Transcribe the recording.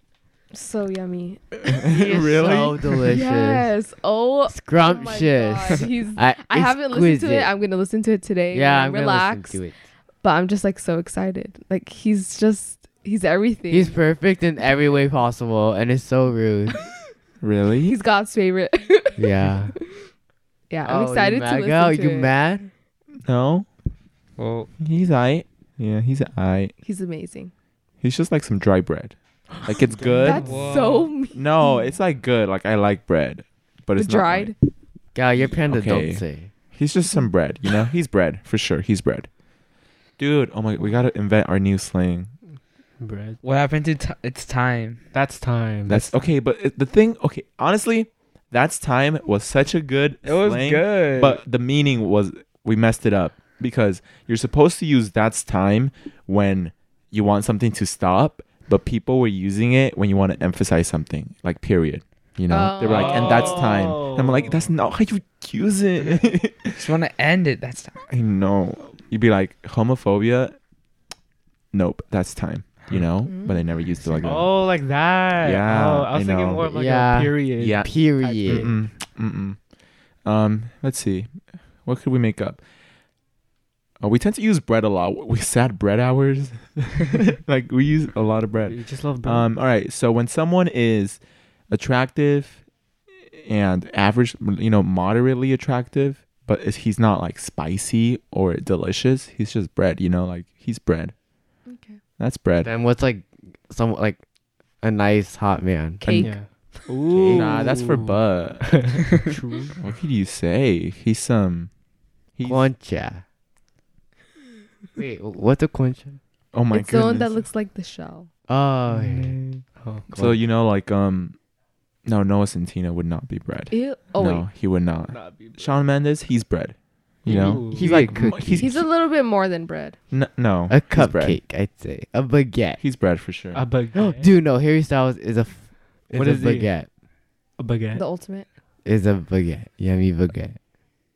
So yummy. really? So delicious. Yes. Oh, oh my God. Scrumptious. He's I, I haven't listened to it. exquisite. I'm gonna listen to it today. yeah, when I'm relaxed. gonna listen to it. But I'm just like so excited. Like he's just he's everything. He's perfect in every way possible, and it's so rude. Really? he's God's favorite. yeah. yeah, I'm Oh, you excited to mad listen girl? to you it. mad? No. Well, He's I. Yeah, he's I. He's amazing. He's just like some dry bread. Like it's good. That's Whoa. so mean. no, it's like good. Like I like bread, but But it's dried. Not like- Gal, your panda Okay. don't say. he's just some bread. You know, he's bread for sure. He's bread. Dude, oh my, we gotta invent our new slang. Bread. what happened to t- it's time? That's time. That's okay, but it, the thing, okay, honestly, that's time was such a good. It was slang, good. but the meaning was we messed it up because you're supposed to use that's time when you want something to stop, but people were using it when you want to emphasize something, like period. You know, they were like, and that's time. And I'm like, that's not how you use it. just want to end it. That's time. I know. You'd be like homophobia. Nope, that's time. You know, but they never used it like that. Oh, like that. Yeah, Oh, I was I thinking know. more of like Yeah. a period. yeah. Period. Mm-mm, mm-mm. Um, let's see. What could we make up? Oh, we tend to use bread a lot. We sad bread hours. like we use a lot of bread. You just love Um, all right. So when someone is attractive and average, you know, moderately attractive, but is- he's not like spicy or delicious, he's just bread. You know, like he's bread. Okay. That's bread. Then what's like some like a nice hot man? Cake. Yeah. Ooh. Nah, that's for Bud. what could you say? He's some. He's, Concha. Wait, what's a concha? oh my it's the one that goodness. looks Mm. like the shell. Oh, yeah. Oh, So you know, like um, no, Noah Centino would not be bread. Ew. Oh no, wait. he would not. Sean Mendes, he's bread. You know, Ooh. he's like Cookie. he's, He's a little bit more than bread. n- no, a he's bread. cupcake. I'd say a baguette. Uh, He's bread for sure. a baguette. Dude, no, Harry Styles is a f- is What a is he? baguette. a baguette. The ultimate. Is a baguette. Yummy baguette.